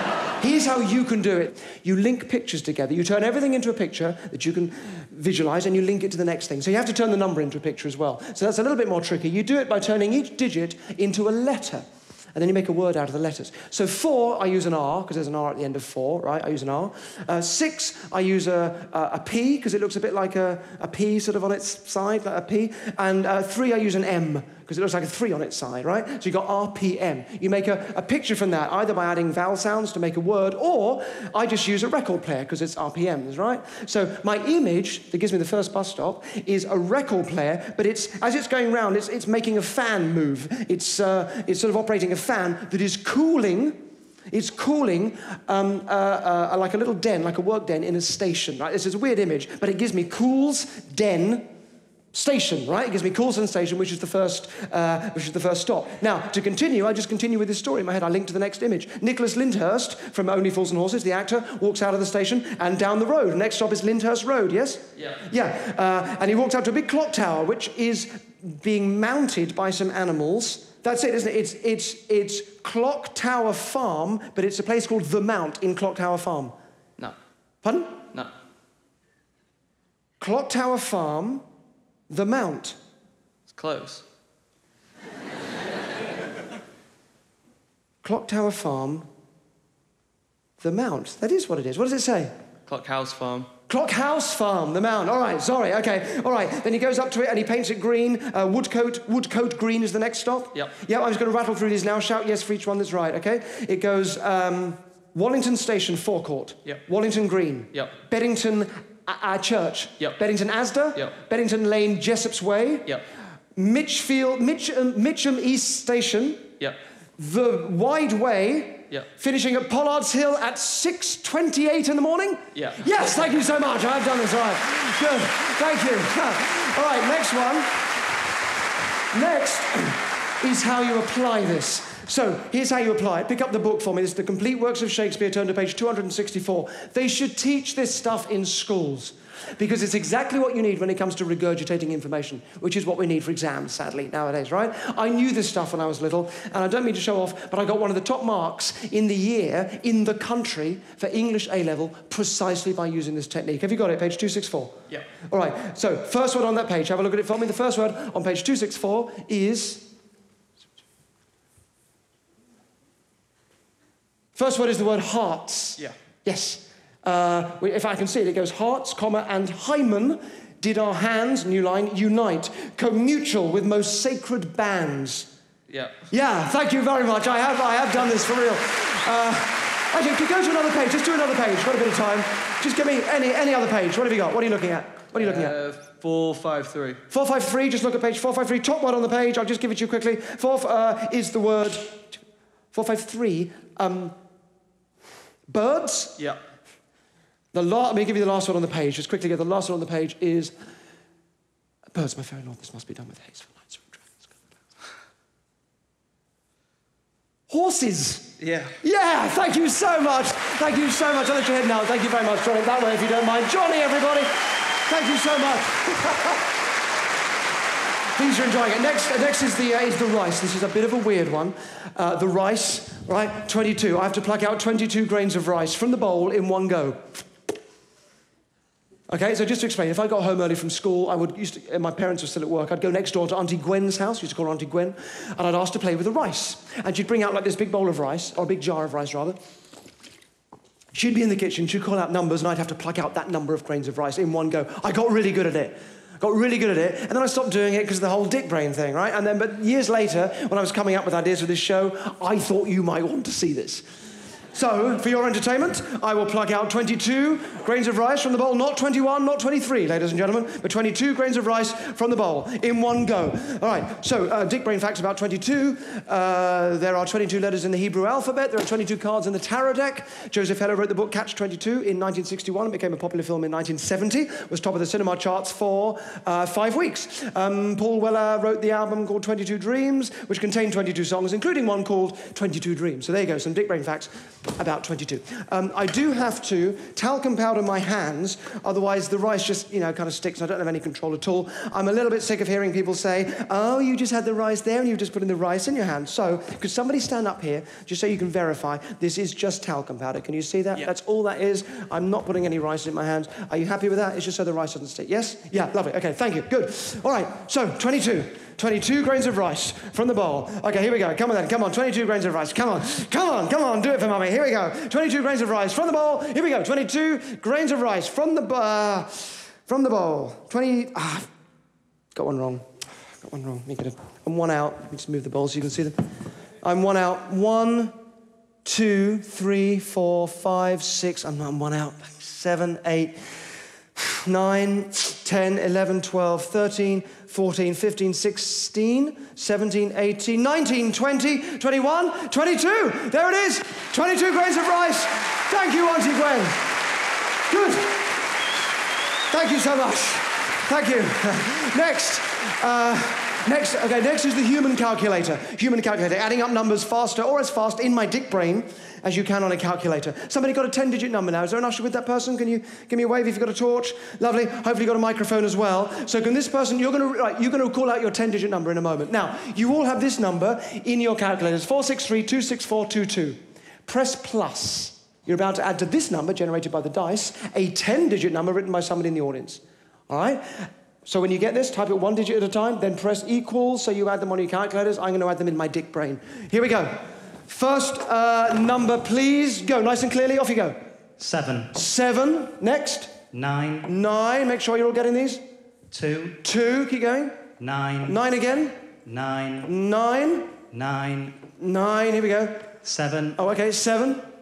Here's how you can do it. You link pictures together. You turn everything into a picture that you can visualize and you link it to the next thing. So you have to turn the number into a picture as well. So that's a little bit more tricky. You do it by turning each digit into a letter. And then you make a word out of the letters. So four, I use an R, because there's an R at the end of four, right? I use an R. Uh, six, I use a, a, a P, because it looks a bit like a, a P sort of on its side, like a P. And uh, three, I use an M, because it looks like a three on its side, right? So you've got RPM. You make a, a picture from that, either by adding vowel sounds to make a word, or I just use a record player, because it's RPMs, right? So my image that gives me the first bus stop is a record player, but it's as it's going round, it's, it's making a fan move. It's, uh, it's sort of operating a fan that is cooling it's cooling um, uh, uh, like a little den, like a work den in a station. Right? This is a weird image, but it gives me cools den station. Right? It gives me Coulsdon station, which is the first, uh, which is the first stop. Now to continue, I just continue with this story in my head. I link to the next image. Nicholas Lyndhurst from Only Fools and Horses, the actor, walks out of the station and down the road. Next stop is Lyndhurst Road. Yes. Yeah. Yeah. Uh, and he walks out to a big clock tower, which is being mounted by some animals. That's it, isn't it? It's, it's, it's Clock Tower Farm, but it's a place called The Mount in Clock Tower Farm. No. Pardon? No. Clock Tower Farm, The Mount. It's close. Clock Tower Farm, The Mount. That is what it is. What does it say? Clock House Farm. Clock House Farm, the mound. All right, sorry, okay. All right, then he goes up to it and he paints it green. Uh, Woodcote, Woodcote Green is the next stop. Yep. Yeah, I'm just going to rattle through these now. Shout yes for each one that's right, okay? It goes um, Wallington Station, Forecourt. Yep. Wallington Green. Yep. Beddington uh, Church. Yep. Beddington Asda. Yep. Beddington Lane, Jessop's Way. Yep. Mitchfield, Mitcham, Mitcham East Station. Yep. The Wide Way. Yep. Finishing at Pollard's Hill at 6.28 in the morning? Yeah. Yes, thank you so much. I've done this right. Good. Thank you. All right, next one. Next is how you apply this. So here's how you apply it. Pick up the book for me. This is the complete works of Shakespeare. Turn to page 264. They should teach this stuff in schools because it's exactly what you need when it comes to regurgitating information, which is what we need for exams, sadly, nowadays, right? I knew this stuff when I was little, and I don't mean to show off, but I got one of the top marks in the year in the country for English A level precisely by using this technique. Have you got it? Page 264? Yeah. All right, so first word on that page, have a look at it for me. The first word on page 264 is. First word is the word hearts. Yeah. Yes. Uh, if I can see it, it goes hearts, comma, and hymen. Did our hands, new line, unite, co-mutual with most sacred bands. Yeah. Yeah, thank you very much. I have, I have done this for real. Uh, actually, go to another page, just do another page. Got a bit of time. Just give me any, any other page. What have you got? What are you looking at? What are you looking at? Uh, four, five, three. 453, just look at page 453. Top one on the page, I'll just give it to you quickly. Four uh, is the word 453. Um, birds. Yeah. The la- let me give you the last one on the page. Just quickly get the last one on the page is birds, my fair lord. This must be done with haste for lights. Horses. Yeah. Yeah, thank you so much. Thank you so much. I'll let your head now. Thank you very much. Johnny, that way if you don't mind. Johnny, everybody. Thank you so much. Please you're enjoying it. Next, next is the uh, is the rice. This is a bit of a weird one. Uh, the rice, right? 22. I have to pluck out 22 grains of rice from the bowl in one go. Okay, so just to explain, if I got home early from school, I would used to, my parents were still at work. I'd go next door to Auntie Gwen's house. Used to call her Auntie Gwen, and I'd ask to play with the rice. And she'd bring out like this big bowl of rice, or a big jar of rice rather. She'd be in the kitchen. She'd call out numbers, and I'd have to pluck out that number of grains of rice in one go. I got really good at it. Got really good at it, and then I stopped doing it because of the whole dick brain thing, right? And then, but years later, when I was coming up with ideas for this show, I thought you might want to see this. So, for your entertainment, I will plug out 22 grains of rice from the bowl, not 21, not 23, ladies and gentlemen, but 22 grains of rice from the bowl in one go. All right, so uh, Dick Brain Facts about 22. Uh, there are 22 letters in the Hebrew alphabet. There are 22 cards in the tarot deck. Joseph Heller wrote the book Catch 22 in 1961. It became a popular film in 1970. Was top of the cinema charts for uh, five weeks. Um, Paul Weller wrote the album called 22 Dreams, which contained 22 songs, including one called 22 Dreams. So there you go, some Dick Brain Facts About 22. Um, I do have to talcum powder my hands, otherwise the rice just, you know, kind of sticks I don't have any control at all. I'm a little bit sick of hearing people say, oh, you just had the rice there and you've just put in the rice in your hand. So, could somebody stand up here just so you can verify this is just talcum powder? Can you see that? That's all that is. I'm not putting any rice in my hands. Are you happy with that? It's just so the rice doesn't stick. Yes? Yeah, lovely. Okay, thank you. Good. All right, so 22. 22 grains of rice from the bowl. Okay, here we go. Come on then. Come on. 22 grains of rice. Come on. Come on. Come on. Do it for mummy. Here we go. 22 grains of rice from the bowl. Here we go. 22 grains of rice from the uh, from the bowl. 20 ah, got one wrong. Got one wrong. Make it a, I'm one out. Let me just move the bowl so you can see them. I'm one out. One, two, three, four, five, six. I'm, I'm one out. Seven, eight, 9, 10, 11, 12, 13, 14, 15, 16, 17, 18, 19, 20, 21, 22. There it is. 22 grains of rice. Thank you, Auntie Gwen. Good. Thank you so much. Thank you. next. Uh, next, okay, next is the human calculator. Human calculator, adding up numbers faster or as fast in my dick brain as you can on a calculator. Somebody got a 10 digit number now. Is there an usher with that person? Can you give me a wave if you've got a torch? Lovely. Hopefully, you've got a microphone as well. So, can this person, you're going to, right, you're to call out your 10 digit number in a moment. Now, you all have this number in your calculators 463 26422. Press plus. You're about to add to this number generated by the dice a 10 digit number written by somebody in the audience. All right? So when you get this, type it one digit at a time, then press equals so you add them on your calculators. I'm going to add them in my dick brain. Here we go. First uh, number, please. Go nice and clearly. Off you go. Seven. Seven. Next. Nine. Nine. Make sure you're all getting these. Two. Two. Keep going. Nine. Nine again. Nine. Nine. Nine. Nine. Here we go. Seven. Oh, okay. Seven.